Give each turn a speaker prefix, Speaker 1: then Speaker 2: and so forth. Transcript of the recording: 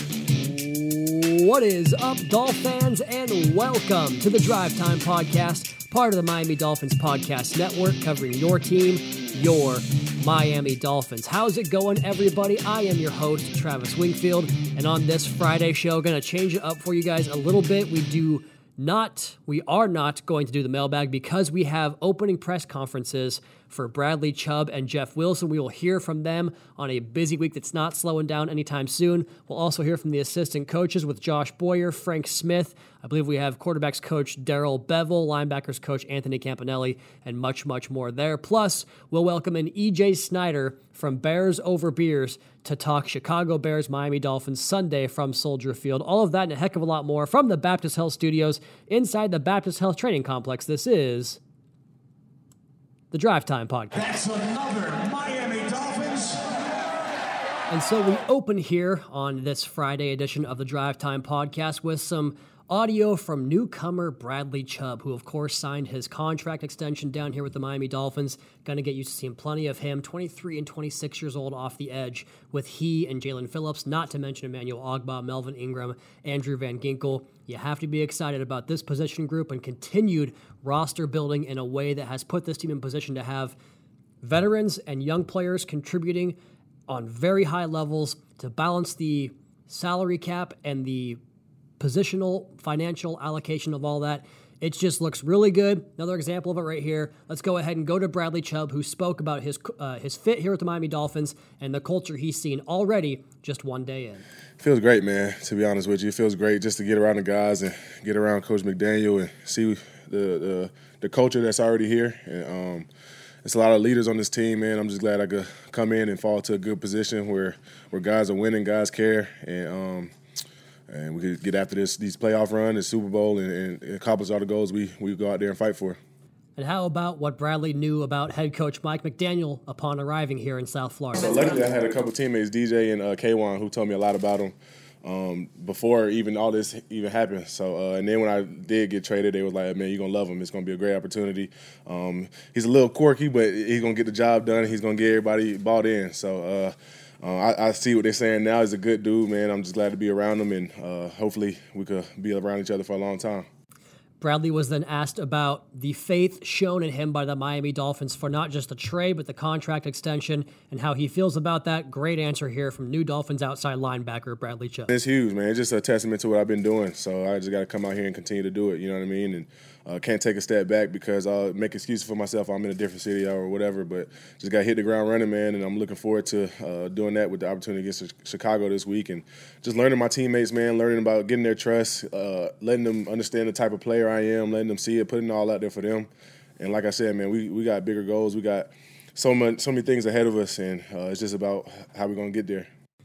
Speaker 1: What is up, Dolph fans, and welcome to the Drive Time Podcast, part of the Miami Dolphins Podcast Network, covering your team, your Miami Dolphins. How's it going, everybody? I am your host, Travis Wingfield, and on this Friday show, going to change it up for you guys a little bit. We do not, we are not going to do the mailbag because we have opening press conferences for Bradley Chubb and Jeff Wilson. We will hear from them on a busy week that's not slowing down anytime soon. We'll also hear from the assistant coaches with Josh Boyer, Frank Smith. I believe we have quarterbacks coach Darrell Bevell, linebackers coach Anthony Campanile, and much, much more there. Plus, we'll welcome in EJ Snyder from Bears Over Beers to talk Chicago Bears, Miami Dolphins Sunday from Soldier Field. All of that and a heck of a lot more from the Baptist Health Studios inside the Baptist Health Training Complex. This is the Drive Time Podcast.
Speaker 2: That's another Miami Dolphins.
Speaker 1: And so we open here on this Friday edition of the Drive Time Podcast with some audio from newcomer Bradley Chubb, who, of course, signed his contract extension down here with the Miami Dolphins. Going to get used to seeing plenty of him. 23 and 26 years old off the edge with he and Jaelan Phillips, not to mention Emmanuel Ogbah, Melvin Ingram, Andrew Van Ginkel. You have to be excited about this position group and continued roster building in a way that has put this team in position to have veterans and young players contributing on very high levels to balance the salary cap and the positional financial allocation of all that. It just looks really good. Another example of it right here. Let's go ahead and go to Bradley Chubb, who spoke about his uh, his fit here with the Miami Dolphins and the culture he's seen already just one day in.
Speaker 3: Feels great, man. To be honest with you, it feels great just to get around the guys and get around Coach McDaniel and see the the, the culture that's already here. And, um, it's a lot of leaders on this team, man. I'm just glad I could come in and fall to a good position where where guys are winning, guys care, and um, and we could get after this these playoff run, the Super Bowl, and, and accomplish all the goals we we go out there and fight for.
Speaker 1: And how about what Bradley knew about head coach Mike McDaniel upon arriving here in South Florida?
Speaker 3: So luckily, I had a couple teammates, DJ and uh, K1, who told me a lot about him um, before even all this even happened. So uh, and then when I did get traded, they was like, "Man, you're gonna love him. It's gonna be a great opportunity." Um, he's a little quirky, but he's gonna get the job done. He's gonna get everybody bought in. So. Uh, uh, I, I, see what they're saying now. He's a good dude, man. I'm just glad to be around him, and uh, hopefully we could be around each other for a long time.
Speaker 1: Bradley was then asked about the faith shown in him by the Miami Dolphins for not just the trade, but the contract extension and how he feels about that. Great answer here from new Dolphins outside linebacker Bradley Chubb.
Speaker 3: It's huge, man. It's just a testament to what I've been doing. So I just got to come out here and continue to do it. You know what I mean? And uh, can't take a step back because I'll make excuses for myself. I'm in a different city or whatever, but just got hit the ground running, man. And I'm looking forward to uh, doing that with the opportunity against Chicago this week and just learning my teammates, man. Learning about getting their trust, uh, letting them understand the type of player I am, letting them see it, putting it all out there for them. And like I said, man, we we got bigger goals. We got so much, so many things ahead of us, and uh, it's just about how we're gonna get there.